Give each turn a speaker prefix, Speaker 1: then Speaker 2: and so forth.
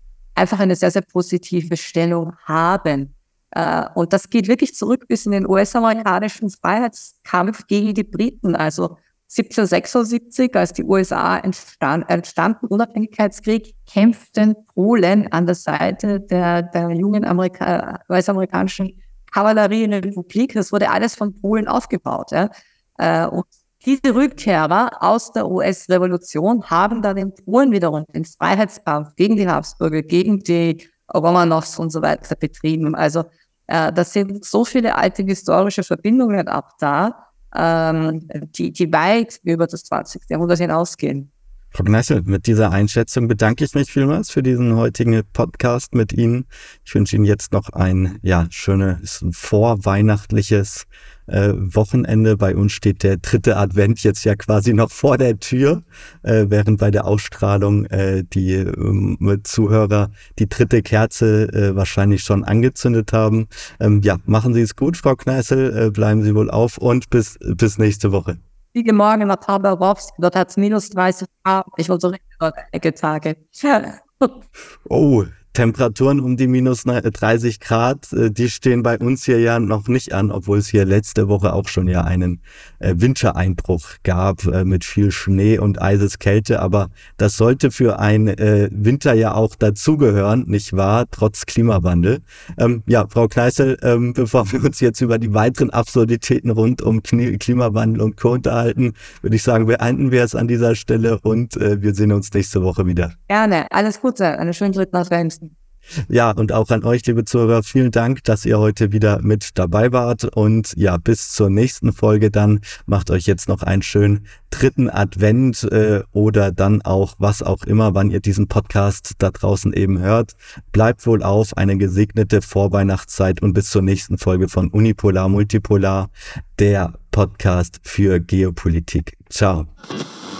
Speaker 1: einfach eine sehr, sehr positive Stellung haben. Äh, und das geht wirklich zurück bis in den US-amerikanischen Freiheitskampf gegen die Briten. Also 1776, als die USA entstand, entstanden, Unabhängigkeitskrieg, kämpften Polen an der Seite der, der jungen US-amerikanischen Kavallerierepublik. Das wurde alles von Polen aufgebaut. Ja. Äh, und diese Rückkehrer aus der US-Revolution haben dann in Polen wiederum den Freiheitskampf gegen die Habsburger, gegen die Romanows und so weiter betrieben. Also äh, das sind so viele alte historische Verbindungen ab da, ähm, die, die weit über das 20. Jahrhundert hinausgehen.
Speaker 2: Frau Gnessel, mit dieser Einschätzung bedanke ich mich vielmals für diesen heutigen Podcast mit Ihnen. Ich wünsche Ihnen jetzt noch ein ja, schönes vorweihnachtliches äh, Wochenende. Bei uns steht der dritte Advent jetzt ja quasi noch vor der Tür, äh, während bei der Ausstrahlung äh, die ähm, Zuhörer die dritte Kerze äh, wahrscheinlich schon angezündet haben. Ähm, ja, machen Sie es gut, Frau Kneißel, äh, bleiben Sie wohl auf und bis, bis nächste Woche.
Speaker 1: Fliege morgen nach Tabarowsk, dort hat es minus 30 Grad. Ich wollte so richtig dort Tage.
Speaker 2: oh, Temperaturen um die minus 30 Grad, äh, die stehen bei uns hier ja noch nicht an, obwohl es hier letzte Woche auch schon ja einen äh, Wintereinbruch gab äh, mit viel Schnee und Eiseskälte. Aber das sollte für ein Winter ja auch dazugehören, nicht wahr? Trotz Klimawandel. Ähm, ja, Frau Kneißel, ähm, bevor wir uns jetzt über die weiteren Absurditäten rund um Klimawandel und Co. unterhalten, würde ich sagen, beenden wir es an dieser Stelle und wir sehen uns nächste Woche wieder.
Speaker 1: Gerne. Alles Gute. Eine schöne Weihnachten.
Speaker 2: Ja, und auch an euch, liebe Zuhörer, vielen Dank, dass ihr heute wieder mit dabei wart. Und ja, bis zur nächsten Folge dann macht euch jetzt noch einen schönen dritten Advent äh, oder dann auch was auch immer, wann ihr diesen Podcast da draußen eben hört. Bleibt wohl auf, eine gesegnete Vorweihnachtszeit und bis zur nächsten Folge von Unipolar Multipolar, der Podcast für Geopolitik. Ciao.